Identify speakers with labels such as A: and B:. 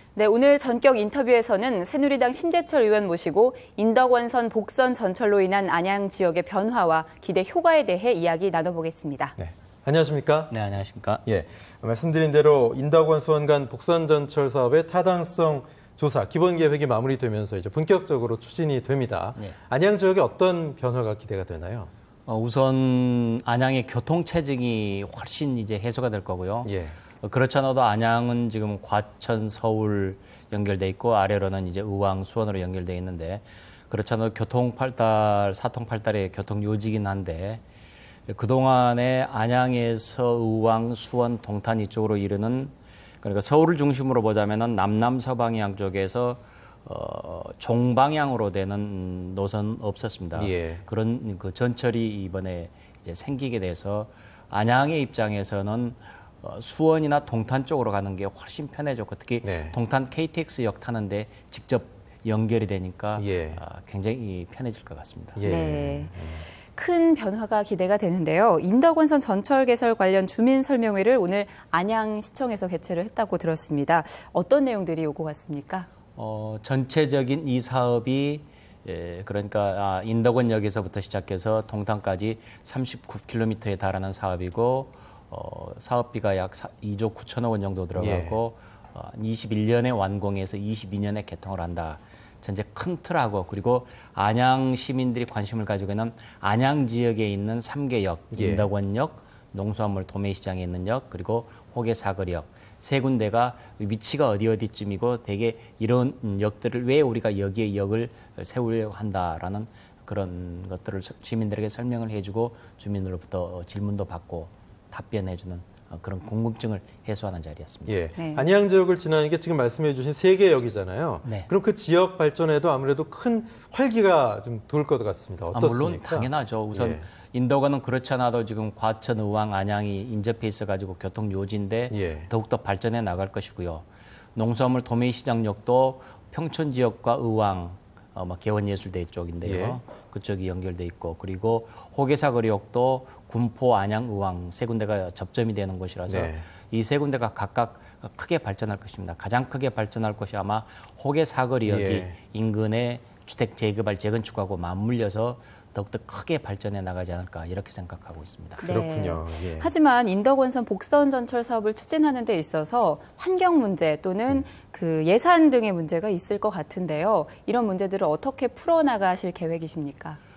A: 네, 오늘 전격 인터뷰에서는 새누리당 심재철 의원 모시고 인덕원선 복선 전철로 인한 안양 지역의 변화와 기대 효과에 대해 이야기 나눠보겠습니다.
B: 네, 안녕하십니까?
C: 네, 안녕하십니까.
B: 예, 말씀드린 대로 인덕원 수원 간 복선 전철 사업의 타당성 조사 기본 계획이 마무리되면서 이제 본격적으로 추진이 됩니다.
C: 네.
B: 안양 지역에 어떤 변화가 기대가 되나요?
C: 어, 우선 안양의 교통 체증이 훨씬 이제 해소가 될 거고요.
B: 예.
C: 어, 그렇지 않아도 안양은 지금 과천, 서울 연결돼 있고 아래로는 이제 의왕, 수원으로 연결돼 있는데 그렇지 않아도 교통 팔달, 사통 팔달의 교통 요지긴 한데 그 동안에 안양에서 의왕, 수원, 동탄 이쪽으로 이르는 그러니까 서울을 중심으로 보자면은 남남 서방향 쪽에서 어, 종방향으로 되는 노선 없었습니다.
B: 예.
C: 그런 그 전철이 이번에 이제 생기게 돼서 안양의 입장에서는 어, 수원이나 동탄 쪽으로 가는 게 훨씬 편해졌고 특히
B: 네.
C: 동탄 KTX역 타는데 직접 연결이 되니까
B: 예.
C: 아, 굉장히 편해질 것 같습니다.
B: 예.
A: 네. 큰 변화가 기대가 되는데요. 인덕원선 전철 개설 관련 주민 설명회를 오늘 안양시청에서 개최를 했다고 들었습니다. 어떤 내용들이 오고 갔습니까?
C: 어, 전체적인 이 사업이 예, 그러니까 아, 인덕원역에서부터 시작해서 동탄까지 39km에 달하는 사업이고 어, 사업비가 약 2조 9천억 원 정도 들어가고 어, 21년에 완공해서 22년에 개통을 한다. 전체 큰 틀하고 그리고 안양 시민들이 관심을 가지고 있는 안양 지역에 있는 3개 역
B: 예.
C: 인덕원역, 농수산물 도매시장에 있는 역 그리고 호계 사거리역 세 군데가 위치가 어디 어디쯤이고 대개 이런 역들을 왜 우리가 여기에 역을 세우려고 한다라는 그런 것들을 서- 시민들에게 설명을 해주고 주민들로부터 질문도 받고 답변해주는 어, 그런 궁금증을 해소하는 자리였습니다.
B: 예.
A: 네.
B: 안양 지역을 지나는 게 지금 말씀해 주신 세 개 역이잖아요.
C: 네.
B: 그럼 그 지역 발전에도 아무래도 큰 활기가 좀 돌 것 같습니다.
C: 아,
B: 어떻습니까?
C: 물론 당연하죠. 우선
B: 예.
C: 인도가는 그렇지 않아도 지금 과천, 의왕, 안양이 인접해 있어가지고 교통 요지인데
B: 예.
C: 더욱더 발전해 나갈 것이고요. 농수산물 도매시장역도 평촌 지역과 의왕, 어, 뭐 개원예술대 쪽인데요.
B: 예.
C: 그쪽이 연결돼 있고 그리고 호계사거리역도 군포, 안양, 의왕 세 군데가 접점이 되는 곳이라서
B: 네.
C: 이세 군데가 각각 크게 발전할 것입니다. 가장 크게 발전할 것이 아마 호계사거리역이
B: 예.
C: 인근에 주택 재개발 재건축하고 맞물려서 더욱더 크게 발전해 나가지 않을까 이렇게 생각하고 있습니다.
A: 네.
B: 그렇군요. 예.
A: 하지만 인덕원선 복선 전철 사업을 추진하는 데 있어서 환경 문제 또는 그 예산 등의 문제가 있을 것 같은데요. 이런 문제들을 어떻게 풀어나가실 계획이십니까?